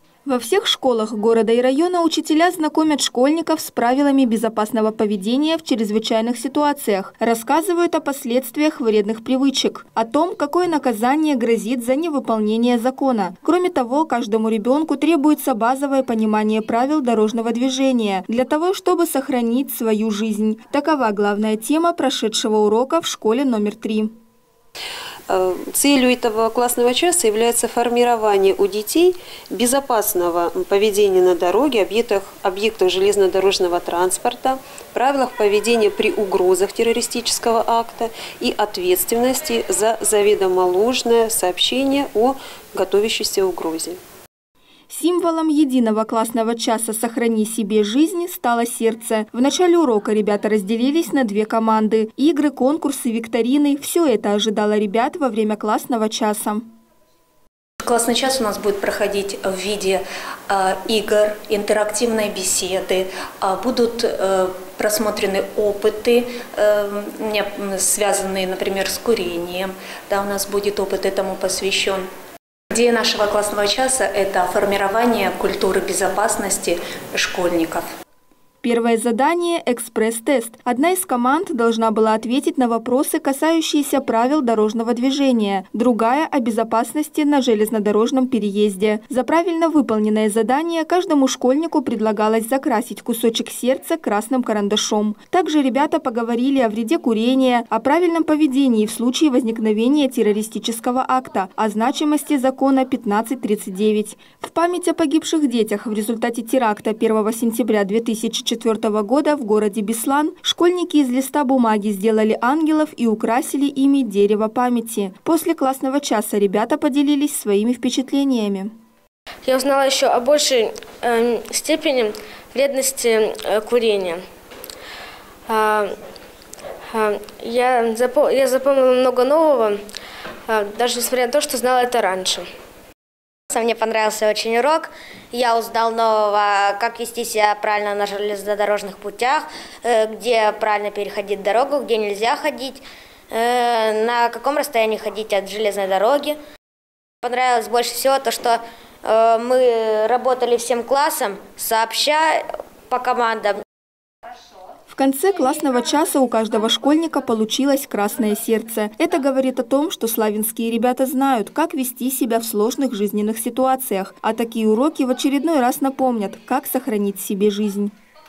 Во всех школах города и района учителя знакомят школьников с правилами безопасного поведения в чрезвычайных ситуациях, рассказывают о последствиях вредных привычек, о том, какое наказание грозит за невыполнение закона. Кроме того, каждому ребенку требуется базовое понимание правил дорожного движения для того, чтобы сохранить свою жизнь. Такова главная тема прошедшего урока в школе номер три. Э, целью этого классного часа является формирование у детей безопасного поведения на дороге, объектах, объектах железнодорожного транспорта, правилах поведения при угрозах террористического акта и ответственности за заведомо ложное сообщение о готовящейся угрозе. Символом единого классного часа «Сохрани себе жизнь» стало сердце. В начале урока ребята разделились на две команды. Игры, конкурсы, викторины – все это ожидало ребят во время классного часа. Классный час у нас будет проходить в виде э, игр, интерактивной беседы, э, будут э, просмотрены опыты, э, связанные, например, с курением. Да, у нас будет опыт этому посвящен. Идея нашего классного часа – это формирование культуры безопасности школьников. Первое задание – экспресс-тест. Одна из команд должна была ответить на вопросы, касающиеся правил дорожного движения, другая – о безопасности на железнодорожном переезде. За правильно выполненное задание каждому школьнику предлагалось закрасить кусочек сердца красным карандашом. Также ребята поговорили о вреде курения, о правильном поведении в случае возникновения террористического акта, о значимости закона 1539. В память о погибших детях в результате теракта 1 сентября 2014 2004 года в городе Беслан школьники из листа бумаги сделали ангелов и украсили ими дерево памяти. После классного часа ребята поделились своими впечатлениями. Я узнала еще о большей э, степени вредности э, курения. Э, э, я, запом я запомнила много нового, э, даже несмотря на то, что знала это раньше. Мне понравился очень урок. Я узнал нового, как вести себя правильно на железнодорожных путях, э, где правильно переходить дорогу, где нельзя ходить, э, на каком расстоянии ходить от железной дороги. Понравилось больше всего то, что э, мы работали всем классом, сообща по командам. В конце классного часа у каждого школьника получилось красное сердце. Это говорит о том, что славянские ребята знают, как вести себя в сложных жизненных ситуациях, а такие уроки в очередной раз напомнят, как сохранить себе жизнь.